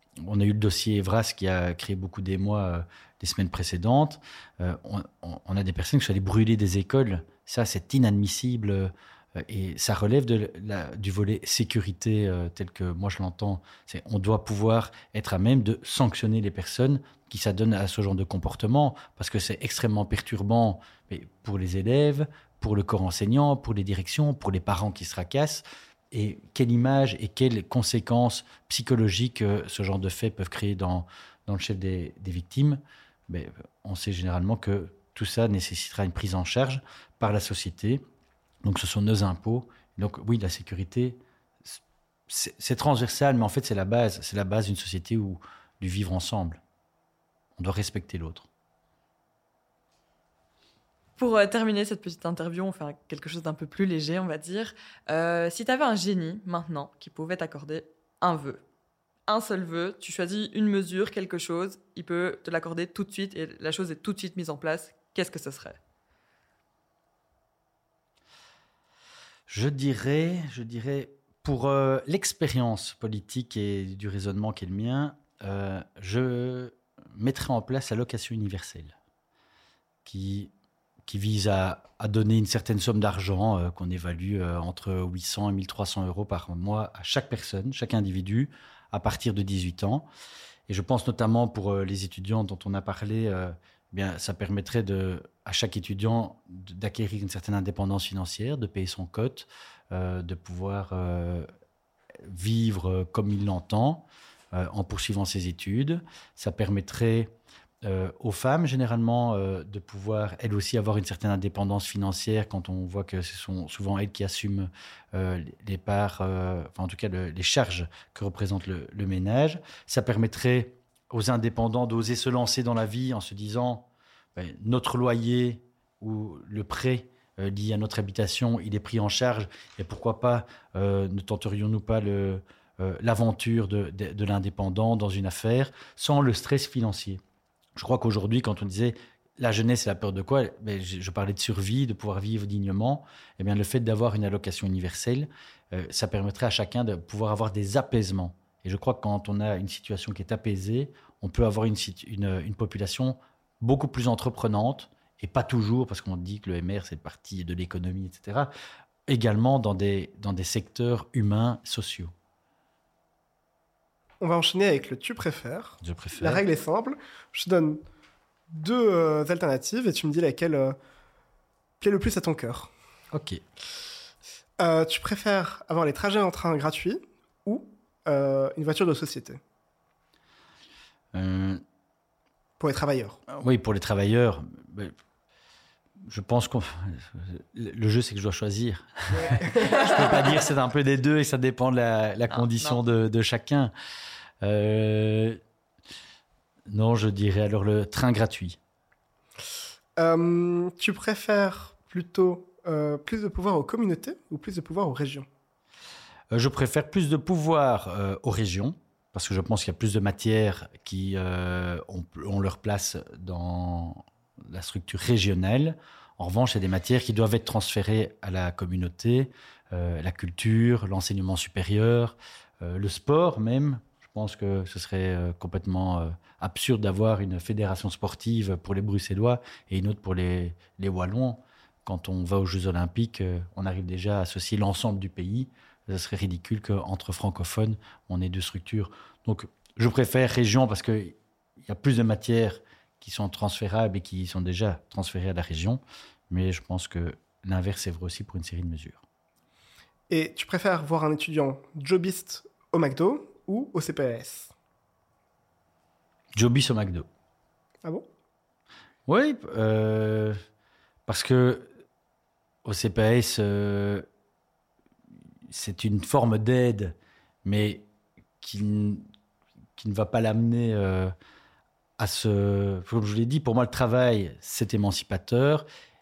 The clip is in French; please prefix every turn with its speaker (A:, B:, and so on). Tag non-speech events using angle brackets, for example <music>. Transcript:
A: On a eu le dossier Evras qui a créé beaucoup d'émoi euh, les semaines précédentes. On a des personnes qui sont allées brûler des écoles. Ça, c'est inadmissible. Euh, et ça relève du volet sécurité euh, tel que moi je l'entends. C'est on doit pouvoir être à même de sanctionner les personnes qui s'adonnent à ce genre de comportement parce que c'est extrêmement perturbant mais pour les élèves, pour le corps enseignant, pour les directions, pour les parents qui se tracassent. Et quelle image et quelles conséquences psychologiques euh, ce genre de faits peuvent créer dans, le chef des, victimes? Mais On sait généralement que tout ça nécessitera une prise en charge par la société. Donc ce sont nos impôts. Donc oui, la sécurité, c'est transversal, mais en fait c'est la base. C'est la base d'une société où du vivre ensemble. On doit respecter l'autre.
B: Pour euh, terminer cette petite interview, on fait quelque chose d'un peu plus léger, on va dire. Euh, si tu avais un génie maintenant qui pouvait t'accorder un vœu, un seul vœu, tu choisis une mesure, quelque chose, il peut te l'accorder tout de suite et la chose est tout de suite mise en place, qu'est-ce que ce serait?
A: Je dirais, je dirais, pour euh, l'expérience politique et du raisonnement qui est le mien, euh, je mettrais en place la location universelle, qui, vise à, donner une certaine somme d'argent euh, qu'on évalue entre 800 et 1300 euros par mois à chaque personne, chaque individu, à partir de 18 ans. Et je pense notamment pour les étudiants dont on a parlé, eh bien, ça permettrait de, à chaque étudiant d'acquérir une certaine indépendance financière, de payer son cote, euh, de pouvoir euh, vivre comme il l'entend euh, en poursuivant ses études. Ça permettrait aux femmes, généralement, de pouvoir, elles aussi, avoir une certaine indépendance financière quand on voit que ce sont souvent elles qui assument les- parts, enfin en tout cas le- les charges que représente le ménage. Ça permettrait aux indépendants d'oser se lancer dans la vie en se disant ben, notre loyer ou le prêt euh, lié à notre habitation, il est pris en charge et pourquoi pas euh, ne tenterions-nous pas euh, l'aventure de, l'indépendant dans une affaire sans le stress financier? Je crois qu'aujourd'hui, quand on disait la jeunesse, c'est la peur de quoi? Ben, je, parlais de survie, de pouvoir vivre dignement. Eh bien, le fait d'avoir une allocation universelle, euh, ça permettrait à chacun de pouvoir avoir des apaisements. Et je crois que quand on a une situation qui est apaisée, on peut avoir une population beaucoup plus entreprenante, et pas toujours, parce qu'on dit que le MR, c'est le parti de l'économie, etc., également dans des, dans des secteurs humains, sociaux.
C: On va enchaîner avec le tu préfères.
A: Je préfère.
C: La règle est simple. Je te donne deux euh, alternatives et tu me dis laquelle euh, plaît le plus à ton cœur.
A: Ok.
C: Euh, tu préfères avoir les trajets en train gratuits ou euh, une voiture de société?
A: Euh,
C: pour les travailleurs
A: oui, pour les travailleurs, je pense que le jeu, c'est que je dois choisir. <laughs> je peux pas dire c'est un peu des deux et ça dépend de la, la
B: Non,
A: condition
B: non.
A: De, de chacun. Euh, non, je dirais alors le train gratuit.
C: Euh, tu préfères plutôt euh, plus de pouvoir aux communautés ou plus de pouvoir aux régions?
A: Euh, je préfère plus de pouvoir euh, aux régions, parce que je pense qu'il y a plus de matières qui euh, ont, leur place dans la structure régionale. En revanche, il y a des matières qui doivent être transférées à la communauté, euh, la culture, l'enseignement supérieur, euh, le sport même. Je pense que ce serait complètement absurde d'avoir une fédération sportive pour les Bruxellois et une autre pour les, Wallons. Quand on va aux Jeux Olympiques, on arrive déjà à associer l'ensemble du pays. Ce serait ridicule qu'entre francophones, on ait deux structures. Donc, je préfère région parce qu'il y a plus de matières qui sont transférables et qui sont déjà transférées à la région. Mais je pense que l'inverse est vrai aussi pour une série de mesures.
C: Et tu préfères voir un étudiant jobiste au McDo ou au CPS
A: Jobis au McDo.
C: Ah bon?
A: Oui, euh, parce que au CPS, euh, c'est une forme d'aide, mais qui, qui ne va pas l'amener euh, à ce. Comme je l'ai dit, pour moi, le travail, c'est émancipateur.